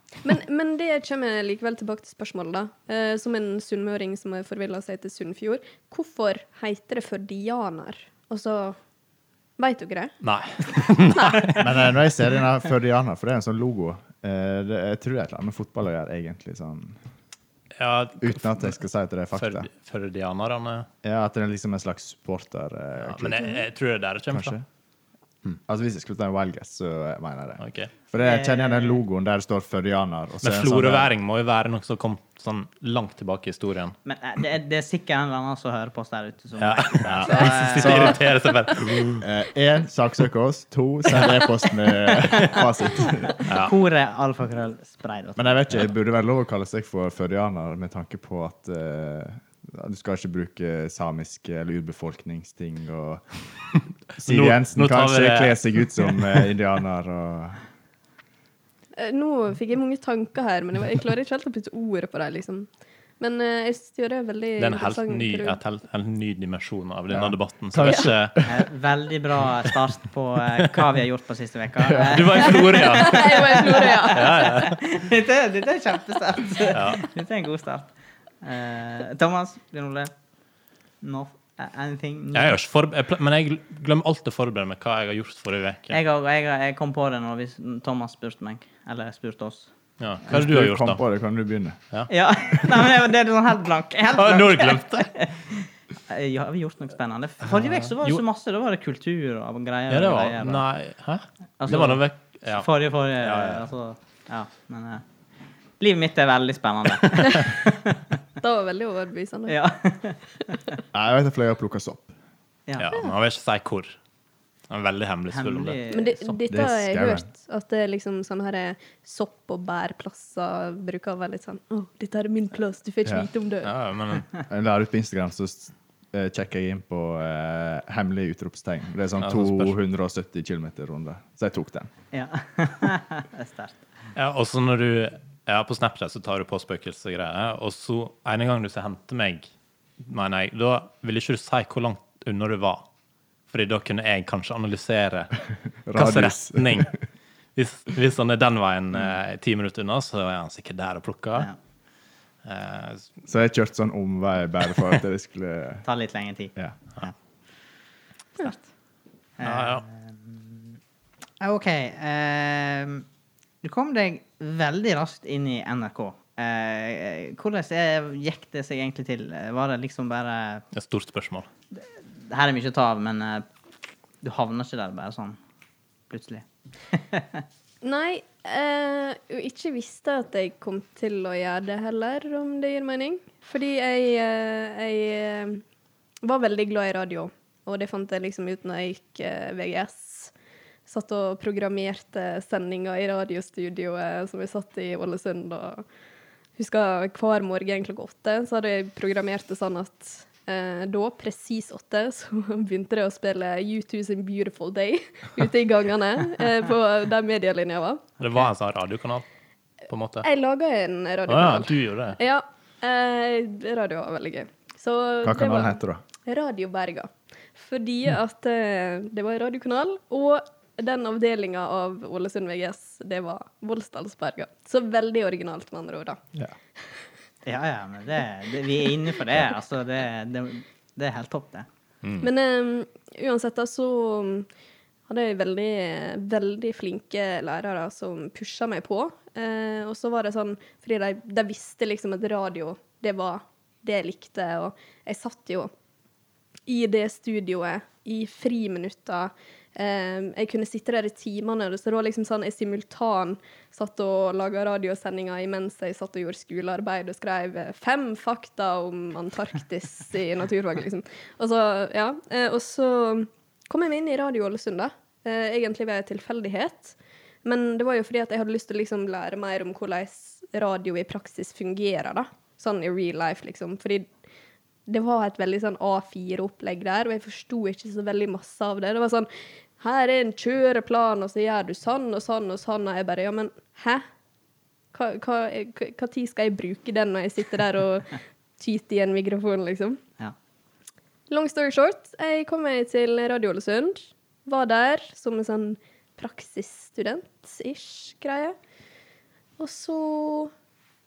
Men, men det kommer jeg likevel tilbake til spørsmålet, da. Eh, som en sunnmøring som har forvilla seg til Sunnfjord. Hvorfor heter det førdianer? Og så Veit dere det? Nei. Men eh, når jeg ser denne førdianer, for det er en sånn logo eh, det, Jeg tror det er et eller annet med fotball å gjøre, egentlig. sånn Ja, Uten at jeg skal si at det er fakta. Førd- Førdianerne Ja, At det er liksom en slags supporter... eh, ja, klubb, Men jeg, jeg tror det er der det kommer kanskje. fra. Altså Hvis jeg skulle ta en wild guess, så eh, mener jeg det. Ok. For jeg kjenner igjen den logoen der det står Førdianer. og så Men er det en sånn der- florøværing må jo være noe som kom sånn langt tilbake i historien. Men eh, det er, det er sikkert en eller annen som hører på oss der ute. Som, Ja. Ja. Så, eh, Sitter og irriterer seg bare. Én, saksøk Eh, oss. To, send e-post med eh, fasit. Koret alfakrøll spray. Men jeg vet ikke, det burde være lov å kalle seg for førdianer med tanke på at eh, du skal ikke bruke samiske eller urbefolkningsting og Siv Nå- Jensen nå tar vi kanskje det. kler seg ut som eh, indianer og Eh, Nå fikk jeg mange tanker her, men jeg, var- jeg klarer ikke helt å putte ordet på dem. Liksom. Men eh, jeg synes det er veldig Det er en helt interessant ny, grunn. et helt, en ny dimensjon av denne Ja. debatten. Så jeg vet ikke, Eh, Veldig bra start på eh, hva vi har gjort på siste veka Eh, du var i Florø, ja. Jeg var i Florø, ja. Dette er- dette er kjempesterkt. Dette er en god start. Eh, Thomas, Bjørn Ole, North, eh, anything? Jeg har ikke forber- jeg ple- men jeg glemmer alltid å forberede meg hva jeg har gjort forrige uke. Jeg, har- jeg, har- jeg kom på det når vi, Thomas spurte meg. Eller spurte oss. Ja. Hva er det du har gjort, kom da? på det, kan du begynne? Ja, Nei, men det er sånn helt blank. Helt Ah, blank. Nå har jeg glemt det! Eh, Ja, har vi gjort noe spennende? Forrige uke så var det Jo. så masse. Da var det kultur og greier. Ja, det og var greier, og- Nei, hæ? Altså- Det var noe vekk... Ja. Forrige, forrige Ja, ja, ja. Altså, ja, men eh, Livet mitt er veldig spennende. Det var veldig overbevisende. ja. Nei, jeg vet jeg fløy og plukka sopp. Ja, men jeg vil ikke si hvor. Jeg er veldig hemmelighetsfull om det. Hemmelig sånn. Men det, sopp. dette det er har jeg scary. hørt, at det er liksom sånne her eh, sopp- og bærplasser bruker å være litt sånn Å, dette er min plass, du får ikke Ja. vite om det. Ja, men Jeg la det ut Eh, på Instagram, så s- eh, sjekker jeg inn på eh, hemmelige utropstegn. Det er sånn Ja, sånn spørs- 270 km-runde. Så jeg tok den. Ja. det er sterkt. Ja, og så når du ja, På Snapchat så tar du på spøkelsesgreier, og så en gang du skal hente meg, mener jeg, da vil ikke du si hvor langt unna du var. Fordi da kunne jeg kanskje analysere hvilken Radius. retning. Hvis, hvis han er den veien eh, ti minutter unna, så er han sikkert der og plukker. Ja. Eh, Så jeg kjørte sånn omvei bare for at jeg skulle Tar litt lengre tid. ja. ja, ja. Eh, OK. ehm, du kom deg veldig raskt inn i NRK. Eh, hvordan er, gikk det seg egentlig til? Var det liksom bare Et stort spørsmål. Det her er mye å ta av, men eh, du havner ikke der bare sånn plutselig. Nei, eh, og ikke visste at jeg kom til å gjøre det heller, om det gir mening. Fordi jeg, eh, jeg eh, var veldig glad i radio, og det fant jeg liksom ut når jeg gikk eh, VGS. Satt og programmerte sendinger i radiostudioet som jeg satt i Ålesund. og husker hver morgen klokka åtte så hadde jeg programmert det sånn at Eh, da, presis åtte, så begynte de å spille U2 sin 'Beautiful Day' ute i gangene eh, på der medielinja var. Det var en sånn radiokanal, på en måte. Å Jeg laga en ja, radiokanal. du gjorde det. Ja. Eh, radio var veldig gøy. Så Hva det kanalen var- heter da? Radio Berga. Fordi at eh, det var en radiokanal, og den avdelinga av Ålesund VGS, det var Voldsdalsberga. Så veldig originalt, med andre ord. da. Ja. Ja, ja, men det, det, vi er inne for det. Altså, det, det, det er helt topp, det. Men eh, uansett, da, så um, hadde jeg veldig, veldig flinke lærere som pusha meg på. Eh, og så var det sånn, fordi de, de visste liksom at radio, det var det jeg likte, og jeg satt jo i det studioet i friminutter. Um, jeg kunne sitte der i timene. Så det var liksom sånn jeg simultan satt og laga radiosendinger imens jeg satt og gjorde skolearbeid og skrev eh, fem fakta om Antarktis i naturfag, liksom. Og så, ja. eh, og så kom jeg meg inn i Radio Ålesund, da. Eh, egentlig ved en tilfeldighet. Men det var jo fordi at jeg hadde lyst til å liksom lære mer om hvordan radio i praksis fungerer, da. Sånn i real life, liksom. Fordi det var et veldig sånn A4-opplegg der, og jeg forsto ikke så veldig masse av det. Det var sånn Her er en kjøreplan, og så gjør du sånn og sånn og sånn, og jeg bare Ja, men hæ? Hva, hva, hva, hva tid skal jeg bruke den når jeg sitter der og tyter i en mikrofon, liksom? Ja. Long story short, jeg kom meg til Radio Ålesund. Var der som en sånn praksisstudent-ish greie. Og så